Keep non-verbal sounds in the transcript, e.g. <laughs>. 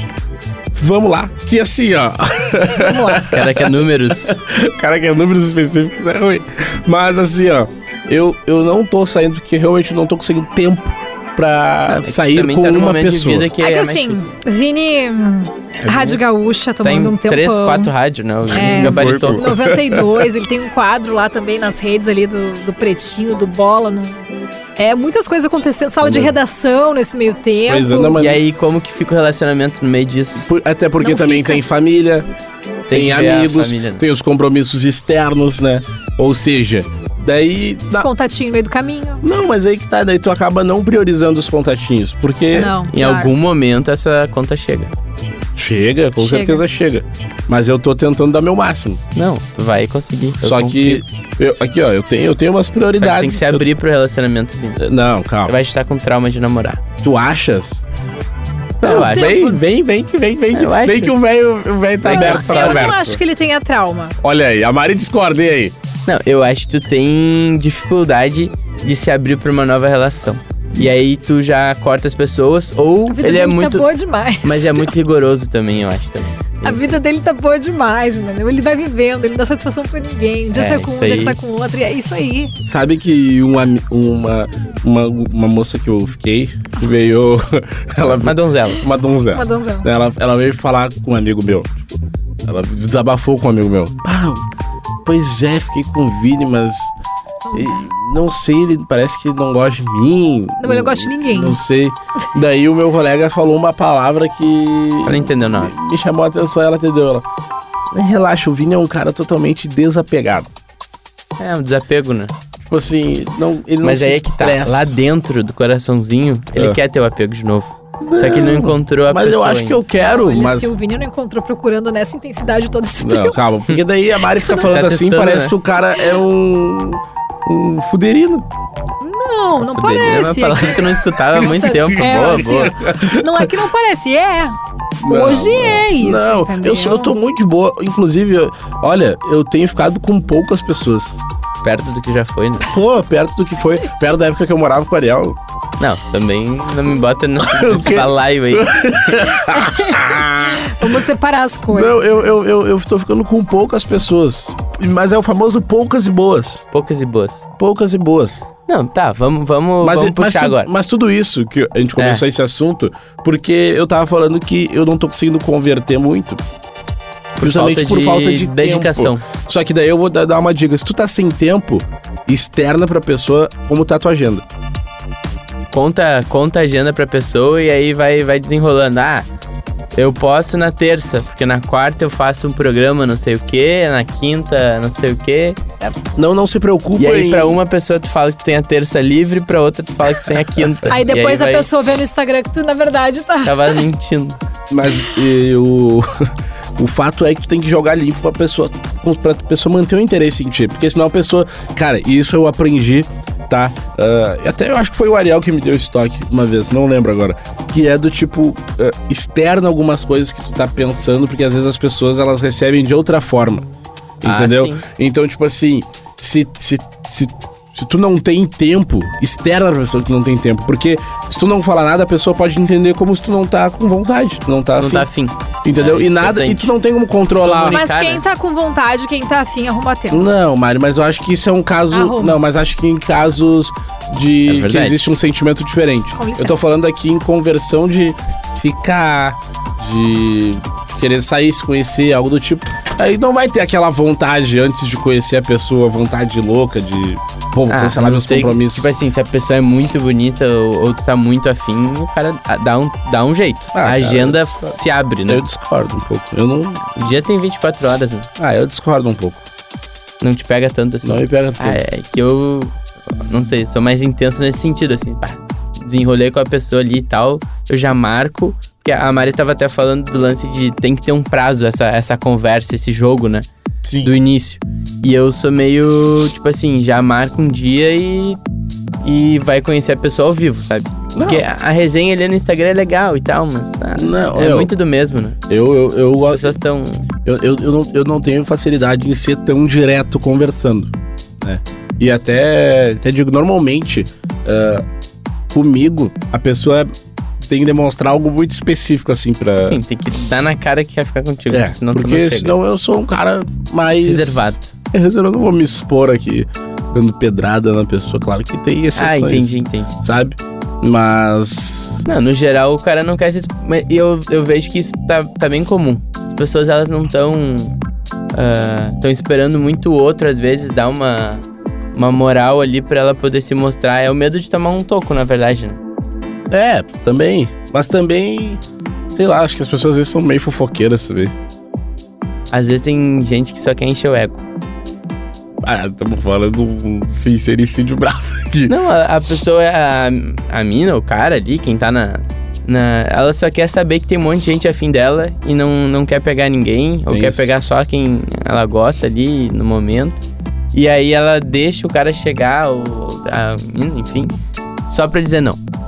Vamos lá, que assim, ó. <laughs> Vamos lá. Cara, que é números. Cara, que é números específicos é ruim. Mas assim, ó, eu, eu não tô saindo porque realmente não tô conseguindo tempo pra É que sair também com tá num uma momento de pessoa. vida que É que mais assim, difícil. Vini, Rádio Gaúcha, tomando um É tem tempão. três, quatro rádios, né? O É. gabaritou. 92, ele tem um quadro lá também nas redes ali do, do Pretinho, do Bola. no- É, muitas coisas acontecendo. Sala de redação nesse meio tempo. Pois é, não, mas E aí, como que fica o relacionamento no meio disso? por- até porque Não também fica. tem família, tem, que ver a amigos, família, né? tem os compromissos externos, né? Ou seja, daí. Os dá- contatinhos no meio do caminho. Não, mas aí que tá, daí tu acaba não priorizando os contatinhos, porque Não, É, Em claro. algum momento essa conta chega. chega, com Chega. certeza chega. Mas eu tô tentando dar meu máximo. Não, tu vai conseguir. Eu Só confio. que eu- aqui, ó, eu tenho, eu tenho umas Só que tem que prioridades. se abrir pro relacionamento. Vini. Eu- Não, calma. Vai estar com trauma de namorar. Tu achas? Eu Não, acho. vem, vem, vem que vem, vem que, Eu acho. vem que o velho o velho tá Vem, aberto pra Marcelo. eu não conversa. acho que ele tenha trauma. Olha aí, a Mari discorda, e aí? Não, eu acho que tu tem dificuldade de se abrir pra uma nova relação. E aí tu já corta as pessoas ou A vida ele dele é muito tá boa demais. mas é muito rigoroso também, eu acho também. A vida dele tá boa demais, entendeu? Ele vai vivendo, ele não dá satisfação pra ninguém. Um dia É, sai com um, isso um dia aí. que sai com outro. E é isso aí. Sabe que uma, uma, uma, uma moça que eu fiquei veio. <laughs> Ela, Uma donzela. uma donzela. Uma donzela. Ela, ela veio falar com um amigo meu. Tipo, Ela desabafou com um amigo meu. Ah, pois é, fiquei com o Vini, mas. e, Não sei, ele parece que não gosta de mim. Não, ele não gosta de ninguém. Não sei. Daí o meu colega falou uma palavra que Ela não entendeu nada. me chamou a atenção, ela entendeu. Ela, relaxa, o Vini é um cara totalmente desapegado. É um desapego, né? Tipo assim, não, ele não Mas se aí é que tá. estressa. Lá dentro do coraçãozinho, ele Ah. quer ter o apego de novo. Só que ele não encontrou a Mas eu pessoa acho que eu quero, Olha, mas... se o Vini não encontrou procurando nessa intensidade todo esse Não, tempo. calma, porque daí a Mari fica falando Tá assim, testando, parece né? que o cara é um... Um fuderino. Não, não assim, ainda. Fuderia, parece. É uma palavra que eu não escutava há muito Nossa, tempo. é, boa, assim, boa. Não é que não parece, é. Não, Hoje é isso. não, entendeu? eu, sou- eu tô muito de boa. Inclusive, eu- olha, eu tenho ficado com poucas pessoas. Perto do que já foi, né? Pô, perto do que foi, perto da época que eu morava com o Ariel. Não, também não me bota nesse, quê? nesse balaio aí. Ah. Vamos separar as coisas. Não, eu, eu, eu, eu tô ficando com poucas pessoas. Mas é o famoso poucas e boas. Poucas e boas. Poucas e boas. Não, tá, vamos, vamos, Mas, é- vamos mas, puxar tu- agora. É. mas tudo isso que a gente começou esse assunto, porque eu tava falando que eu não tô conseguindo converter muito. Justamente falta por de falta de dedicação. tempo. Só que daí eu vou dar dar uma dica. Se tu tá sem tempo, externa pra pessoa como tá a tua agenda. Conta, conta a agenda pra pessoa e aí vai, vai desenrolando. Ah, eu posso na terça, porque na quarta eu faço um programa não sei o quê, na quinta não sei o quê. Não, não se preocupa E aí em- pra um uma pessoa tu fala que tu tem a terça livre, pra outra tu fala que tu tem a quinta. Aí E depois a vai- pessoa vê no Instagram que tu, na verdade, tá. Tava mentindo. Mas e, o, <laughs> o fato é que tu tem que jogar limpo pra pessoa, pra pessoa manter o interesse em ti. Porque senão a pessoa. Cara, isso eu aprendi, tá? Ah, até eu acho que foi o Ariel que me deu esse toque uma vez, não lembro agora. Que é do tipo, ah, externa algumas coisas que tu tá pensando, porque às vezes as pessoas elas recebem de outra forma. Ah, Entendeu? sim. então, tipo assim, se, se, se, se tu não tem tempo, externa pra pessoa que tu não tem tempo. Porque se tu não falar nada, a pessoa pode entender como se tu não tá com vontade. Tu não tá Não afim. tá afim. Entendeu? É e nada. E tu importante. não tem como controlar. Mas cara. quem tá com vontade, quem tá afim, arruma tempo. Não, Mari, mas eu acho que isso é um caso. Arruma. Não, mas acho que em casos É de. que verdade. existe um sentimento diferente. Com licença. Eu tô falando aqui em conversão de ficar, de querer sair, se conhecer, algo do tipo. Aí não vai ter aquela vontade antes de conhecer a pessoa, vontade louca de. Pô, vou Ah, cancelar não meus sei, compromissos. Tipo assim, se a pessoa é muito bonita ou, ou tu tá muito afim, o cara ah, dá um, dá um jeito. Ah, a cara, agenda isso- se abre, né? Eu discordo um pouco. Eu não. O dia tem 24 horas, né? Ah, eu discordo um pouco. não te pega tanto assim. Não me pega tanto. Ah, é que eu. Não sei, sou mais intenso nesse sentido, assim. pá, Desenrolei com a pessoa ali e tal, eu já marco. Porque a Mari tava até falando do lance de tem que ter um prazo essa, essa conversa, esse jogo, né? Sim. Do início. E eu sou meio, tipo assim, já marco um dia e. E vai conhecer a pessoa ao vivo, sabe? Porque a, a resenha ali no Instagram é legal e tal, mas. ah, Não, é eu- muito do mesmo, né? Eu, eu, eu As gosto. pessoas estão. Eu, eu, eu, não, eu não tenho facilidade em ser tão direto conversando, né? E até, até digo, normalmente, ah, Comigo, a pessoa tem que demonstrar algo muito específico, assim, pra. Sim, tem que dar na cara que quer ficar contigo, É, senão tu não porque chega. senão eu sou um cara mais. <laughs> Reservado. É, Eu não vou me expor aqui dando pedrada na pessoa. Claro que tem exceções. Ah, entendi, entendi. Sabe? Mas. Não, no geral o cara não quer se exp- mas eu, eu vejo que isso tá, tá bem comum. As pessoas elas não estão estão esperando muito o outro às vezes dar uma uma moral ali pra ela poder se mostrar. É o medo de tomar um toco, na verdade, né? É, também. Mas também. Sei lá, acho que as pessoas às vezes são meio fofoqueiras, sabe? Às vezes tem gente que só quer encher o eco. Ah, estamos falando um sincericídio bravo aqui. Não, a, a pessoa, a, a mina, o cara ali, quem tá na, na. Ela só quer saber que tem um monte de gente afim dela e não, não quer pegar ninguém, ou Tem quer isso. pegar só quem ela gosta ali no momento. E aí ela deixa o cara chegar, ou a mina, enfim, só pra dizer não.